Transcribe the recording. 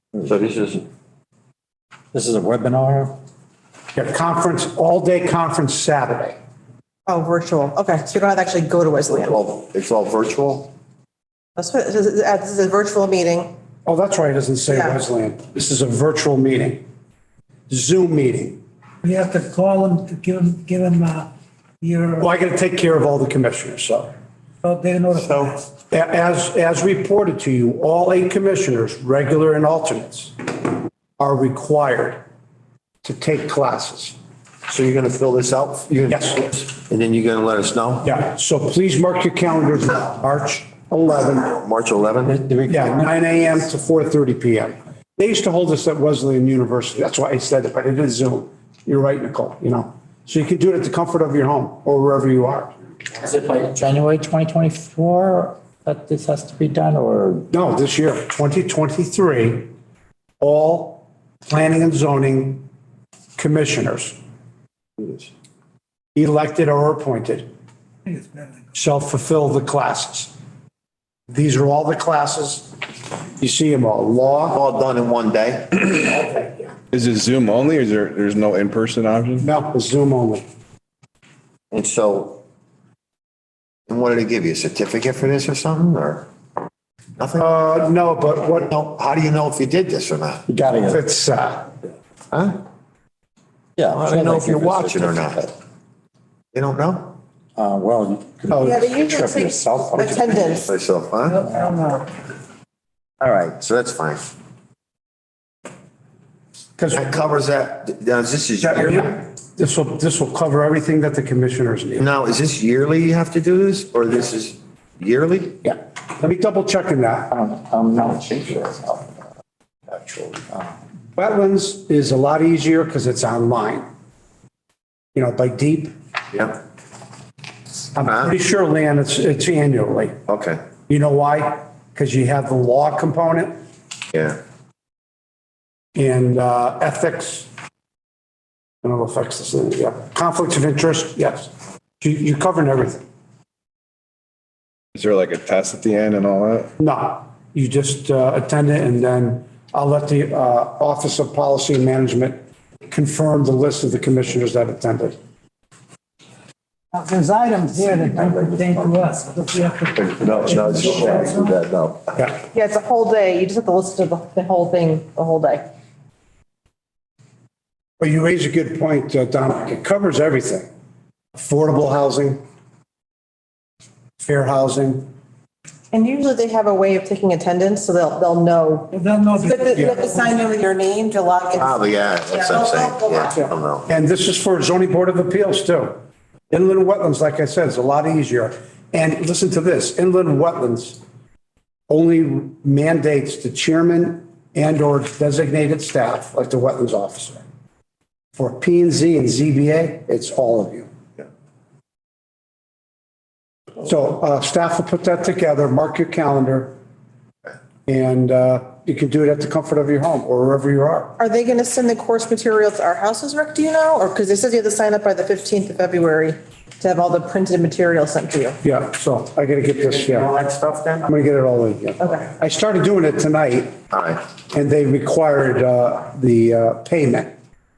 So this is, This is a webinar? Yeah, conference, all-day conference Saturday. Oh, virtual. Okay, so you don't have to actually go to Wesleyan. well, it's all virtual? That's what, this is, uh, this is a virtual meeting. Oh, that's right, it doesn't say Yeah. Wesleyan. This is a virtual meeting, Zoom meeting. We have to call them to give them, give them, uh, your, Well, I got to take care of all the commissioners, so. oh, they notify So us. a- as, as reported to you, all eight commissioners, regular and alternates, are required to take classes. So you're going to fill this out? You're gonna- Yes. And then you're going to let us know? Yeah, so please mark your calendars, March 11, March 11th? The re- yeah, 9 AM to 4:30 PM. They used to hold this at Wesleyan University, that's why I said it, but it is Zoom. You're right, Nicole, you know. So you can do it at the comfort of your home or wherever you are. Is it by January 2024 that this has to be done or? No, this year, 2023, all planning and zoning commissioners, elected or appointed, I think it's better than- shall fulfill the classes. These are all the classes. You see them all, law, All done in one day? Is it Zoom only or is there, there's no in-person option? no, Zoom only. And so, and what did they give you? A certificate for this or something or nothing? Uh, no, but what, No, how do you know if you did this or not? You gotta get. it's, uh, Huh? Yeah. How do you know if you're watching or not? You don't know? Uh, well. Oh, Yeah, they Trip usually yourself take up. attendance. Myself, huh? I don't know. All right, so that's fine. because That covers that. Now, is this is yearly? this will, this will cover everything that the commissioners need. Now, is this yearly you have to do this or this is yearly? Yeah, let me double check on that. I'm not sure. Actually. Wetlands is a lot easier because it's online. You know, by deep, Yep. I'm pretty sure land, it's, it's annually. Okay, You know why? Because you have the law component yeah. and uh, ethics. I don't know if ethics is in it, yeah. Conflicts of interest, yes. You, you're covering everything. Is there like a test at the end and all that? No, you just uh, attend it and then I'll let the uh, Office of Policy and Management confirm the list of the commissioners that attended. Now, There's items here that don't pertain to us, but we have to. No, no, it's okay, do that, no. Yeah, Yeah, it's a whole day. You just have to listen to the, the whole thing, the whole day. but you raise a good point, uh, Dominic. It covers everything. Affordable housing, fair housing. And usually they have a way of taking attendance, so they'll, they'll know. They'll know. But they- they have to sign in with your name, to log in. Probably, yeah, that's what I'm saying, yeah, I don't know. And this is for zoning board of appeals too. Inland wetlands, like I said, is a lot easier. And listen to this, inland wetlands only mandates the chairman and/or designated staff, like the wetlands officer. For P and Z and ZBA, it's all of you. So uh, staff will put that together, mark your calendar, and uh, you can do it at the comfort of your home or wherever you are. Are they gonna send the course material to our houses, Rick, do you know? Or, because it says you have to sign up by the fifteenth of February to have all the printed material sent to you. Yeah, so I gotta get this, yeah. All that stuff then? I'm gonna get it all in, yeah. Okay. I started doing it tonight All right, and they required, uh, the, uh, payment.